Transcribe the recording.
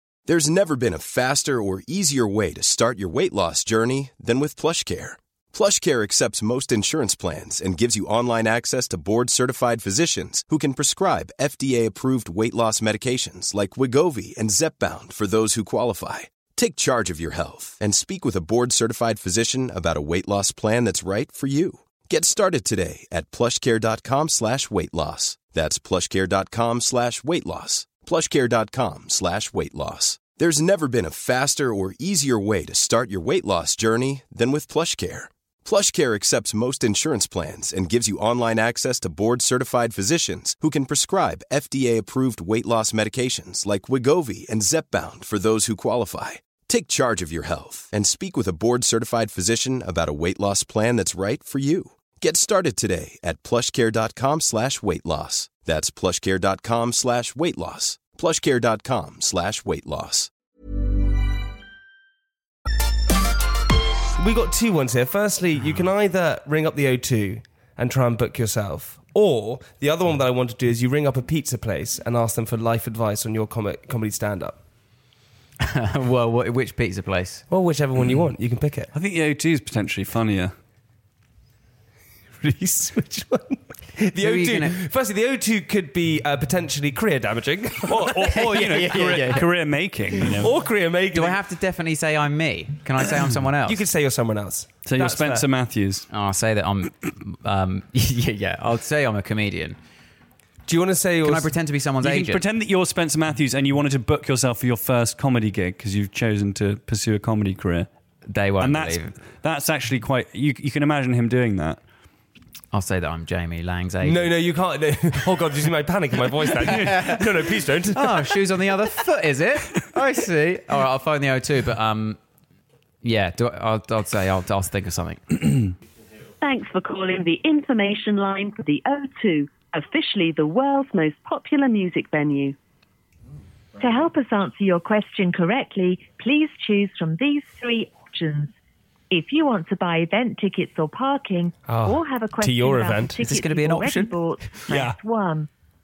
There's never been a faster or easier way to start your weight loss journey than with PlushCare. PlushCare accepts most insurance plans and gives you online access to board-certified physicians who can prescribe FDA-approved weight loss medications like Wegovy and Zepbound for those who qualify. Take charge of your health and speak with a board-certified physician about a weight loss plan that's right for you. Get started today at plushcare.com slash weight loss. That's plushcare.com slash weight loss. plushcare.com slash weight loss. There's never been a faster or easier way to start your weight loss journey than with PlushCare. PlushCare accepts most insurance plans and gives you online access to board-certified physicians who can prescribe FDA-approved weight loss medications like Wegovy and Zepbound for those who qualify. Take charge of your health and speak with a board-certified physician about a weight loss plan that's right for you. Get started today at plushcare.com slash weight loss. That's plushcare.com slash weight loss. plushcare.com slash weight loss. We got two ones here. Firstly, you can uh-huh. either ring up the O2 and try and book yourself, or the other one that I want to do is you ring up a pizza place and ask them for life advice on your com- comedy stand up. well, wh- which pizza place? Well, whichever one you hmm. want, you can pick it. I think the O2 is potentially funnier. Rhys, which one? The Who are you O2. gonna- Firstly, the O2 could be uh, potentially career damaging, or, or, or, you know, career, career making. You know. or career making. Do I have to definitely say I'm me? Can I say I'm someone else? You could say you're someone else. So you're That's Spencer fair. Matthews. Oh, I'll say that I'm. Um, yeah, yeah. I'll say I'm a comedian. Do you want to say? Can I pretend to be someone's You can agent? pretend that you're Spencer Matthews and you wanted to book yourself for your first comedy gig because you've chosen to pursue a comedy career. They won't and that's believe. that's actually quite. You you can imagine him doing that. I'll say that I'm Jamie Laing's agent. No, no, you can't. No. Oh God, did you see my panic in my voice? Then? no, no, please don't. oh, shoes on the other foot, is it? I see. All right, I'll phone the O2, but um, yeah, do I, I'll, I'll say I'll, I'll think of something. Thanks for calling the information line for the O2, officially the world's most popular music venue. To help us answer your question correctly, please choose from these three options. If you want to buy event tickets or parking, Oh, or have a to question your about event. Is this tickets gonna be an already option? Bought, press Yeah. one.